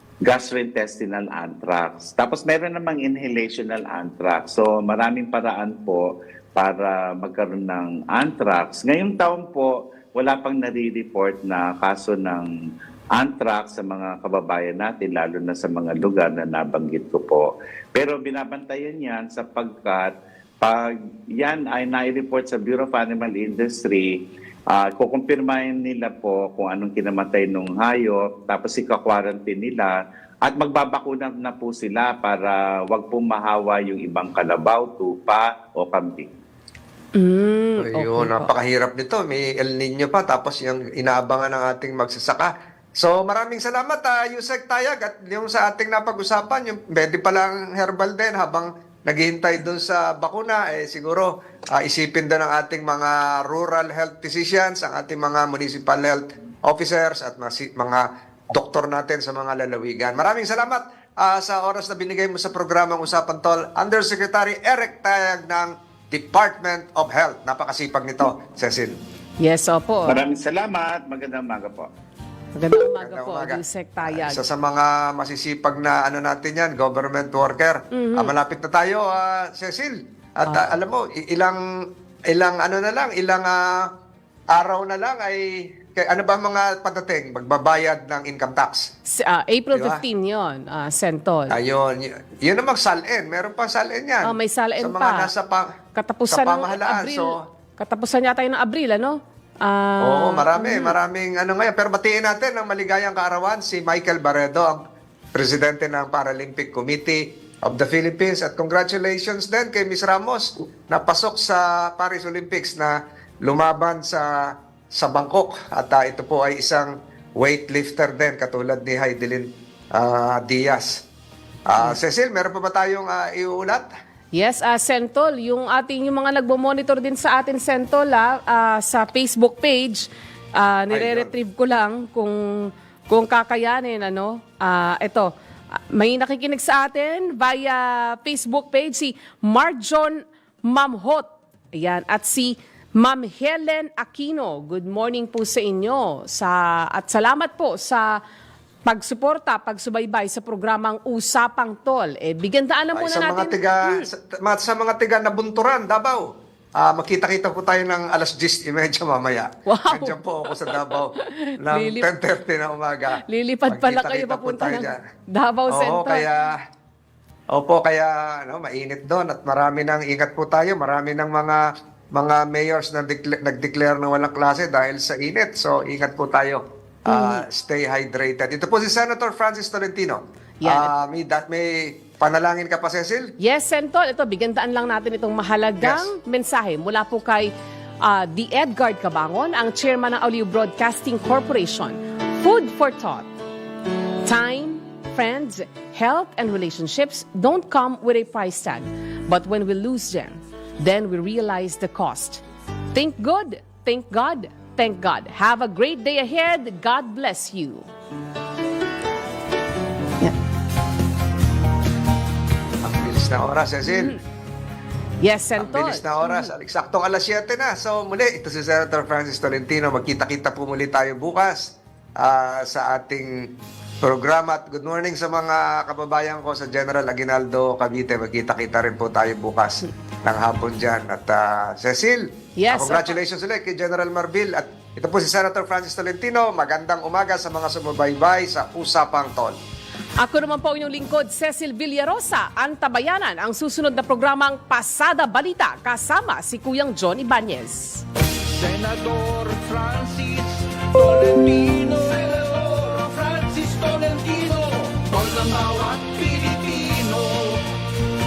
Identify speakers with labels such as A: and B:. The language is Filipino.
A: gastrointestinal anthrax. Tapos meron namang inhalational anthrax. So maraming paraan po para magkaroon ng anthrax. Ngayong taon po, wala pang nare-report na kaso ng anthrax sa mga kababayan natin, lalo na sa mga lugar na nabanggit ko po. Pero binabantayan yan sapagkat pag yan ay nai-report sa Bureau of Animal Industry, uh, kukumpirmahin nila po kung anong kinamatay ng hayop, tapos ika-quarantine nila, at magbabakuna na po sila para wag pong mahawa yung ibang kalabaw, tupa o kambing.
B: Mm, okay
C: Ayun,
B: po.
C: napakahirap nito. May El Nino pa, tapos yung inaabangan ng ating magsasaka. So maraming salamat, uh, Yusek Tayag. At yung sa ating napag-usapan, yung pwede palang herbal din habang naghihintay doon sa bakuna, eh siguro ah, isipin din ng ating mga rural health physicians, ang ating mga municipal health officers at mga, doktor natin sa mga lalawigan. Maraming salamat ah, sa oras na binigay mo sa programang Usapan Tol. Undersecretary Eric Tayag ng Department of Health. Napakasipag nito, Cecil.
B: Yes, opo.
A: Maraming salamat. Magandang umaga po.
B: Magandang umaga
C: Magandang
B: po,
C: umaga.
B: Tayag.
C: Isa sa mga masisipag na ano natin yan, government worker. Ah, malapit na tayo, ah, Cecil. At ah, alam mo, ilang ilang ano na lang, ilang ah, araw na lang ay ano ba ang mga padating? Magbabayad ng income tax.
B: S- ah, April
C: Diba?
B: 15 yon, ah, Sentol.
C: Ayun, y- yun namang salin. Meron pang salin yan.
B: Oh, may salin
C: sa mga
B: pa.
C: nasa pa,
B: Katapusan
C: sa
B: ng
C: pamahalaan.
B: Abril.
C: So,
B: katapusan yata yun ng Abril, ano? Ah,
C: Oo, marami, maraming ano ngayon. Pero batiin natin ng maligayang kaarawan si Michael Barredo, ang presidente ng Paralympic Committee of the Philippines. At congratulations din kay Miss Ramos na pasok sa Paris Olympics na lumaban sa sa Bangkok. At ah, ito po ay isang weightlifter din katulad ni Heidelin ah, Diaz. Ah, Cecil, meron pa ba tayong ah, iuulat?
B: Yes, ah Sentol, yung ating yung mga nagbo-monitor din sa atin Sentol ah, ah, sa Facebook page, ah, nire-retrieve ko lang kung kung kakayanin ano. Ah, ito, may nakikinig sa atin via Facebook page si Marjon Mamhot. Ayan, at si Ma'am Helen Aquino. Good morning po sa inyo. Sa at salamat po sa pagsuporta, pagsubaybay sa programang Usapang Tol. Eh, bigyan daanan
C: Ay,
B: muna
C: sa
B: natin.
C: mga tiga sa, ma- sa mga tiga na bunturan Davao. Ah, makita-kita po tayo ng alas 10:30 mamaya.
B: Wow.
C: Nandiyan po ako sa Davao ng
B: Lilip-
C: 10:30 na umaga.
B: Lilipad pala kayo papunta ng
C: dyan.
B: Davao
C: Oo,
B: Center.
C: kaya Opo, kaya ano, mainit doon at marami nang ingat po tayo, marami ng mga mga mayors na decla- nag-declare na walang klase dahil sa init. So, ingat po tayo. Ah, Stay hydrated. Ito po si Senator Francis Tolentino.
B: Yan.
C: Ah, may, da- may panalangin ka pa, Cecil?
B: Yes, Sentol. Ito, bigyan daan lang natin itong mahalagang mensahe mula po kay ah, D. Edgard Cabangon, ang chairman ng Aliw Broadcasting Corporation. Food for thought. Time, friends, health, and relationships don't come with a price tag. But when we lose them, then we realize the cost. Think good, thank God, thank God. Have a great day ahead. God bless you.
C: Ang bilis na oras, Cecil.
B: Yes,
C: Ang
B: Sentol.
C: bilis na oras. Eksaktong alas 7 na. So muli, ito si Senator Francis Tolentino. Magkita-kita po muli tayo bukas ah, sa ating programa. At good morning sa mga kababayan ko sa General Aguinaldo, Cavite. Magkita-kita rin po tayo bukas ng hapon dyan. At ah, Cecil,
B: Yes,
C: ah, congratulations ulit kay General Marbil. At ito po si Senator Francis Tolentino. Magandang umaga sa mga sumubaybay sa Usapang Tol.
B: Ako naman po inyong lingkod, Cecil Villarosa, Antabayanan, ang susunod na programang Pasada Balita kasama si Kuyang John Ibanez.
D: Senador Francis Tolentino somehow